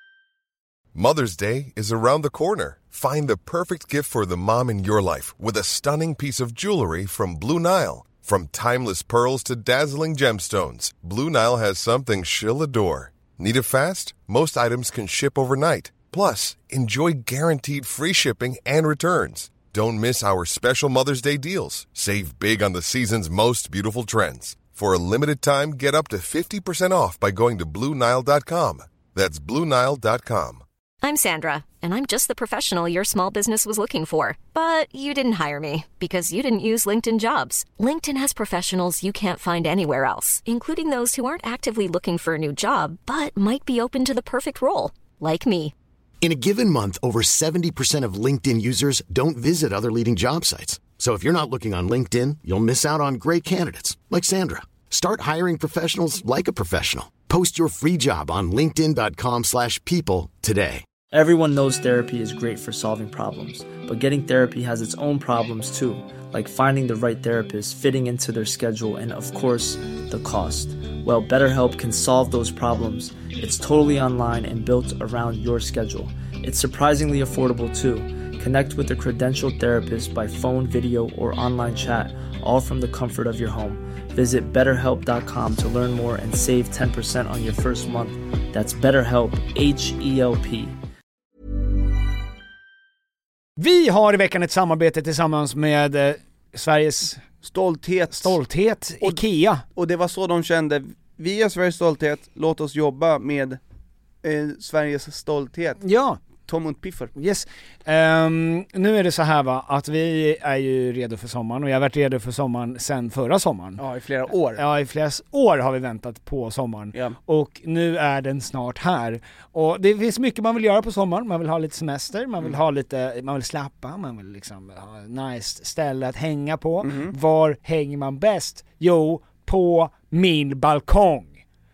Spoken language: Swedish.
Mother's Day is around the corner. Find the perfect gift for the mom in your life with a stunning piece of jewelry from Blue Nile. From timeless pearls to dazzling gemstones, Blue Nile has something she'll adore. Need it fast? Most items can ship overnight. Plus, enjoy guaranteed free shipping and returns. Don't miss our special Mother's Day deals. Save big on the season's most beautiful trends. For a limited time, get up to 50% off by going to Blue Nile.com. That's Blue Nile.com. I'm Sandra, and I'm just the professional your small business was looking for. But you didn't hire me because you didn't use LinkedIn jobs. LinkedIn has professionals you can't find anywhere else, including those who aren't actively looking for a new job but might be open to the perfect role, like me. In a given month, over 70% of LinkedIn users don't visit other leading job sites. So if you're not looking on LinkedIn, you'll miss out on great candidates like Sandra. Start hiring professionals like a professional. Post your free job on linkedin.com/people slash people today. Everyone knows therapy is great for solving problems, but getting therapy has its own problems too, like finding the right therapist, fitting into their schedule, and of course, the cost. Well, BetterHelp can solve those problems. It's totally online and built around your schedule. It's surprisingly affordable too. Connect with a credentialed therapist by phone, video, or online chat, all from the comfort of your home. Visit betterhelp.com to learn more and save 10% on your first month. That's BetterHelp, H E L P. Vi har i veckan ett samarbete tillsammans med eh, Sveriges Stolthet. stolthet, IKEA. Och det var så de kände, vi är Sveriges stolthet, låt oss jobba med eh, Sveriges stolthet. Ja, Tom och Piffer. yes. Ehm, nu är det så här va, att vi är ju redo för sommaren och jag har varit redo för sommaren sen förra sommaren. Ja, i flera år. Ja, i flera s- år har vi väntat på sommaren. Ja. Och nu är den snart här. Och det finns mycket man vill göra på sommaren, man vill ha lite semester, man Mm. vill ha lite, man vill slappa, man vill liksom ha ett nice ställe att hänga på. Mm. Var hänger man bäst? Jo, på min balkong.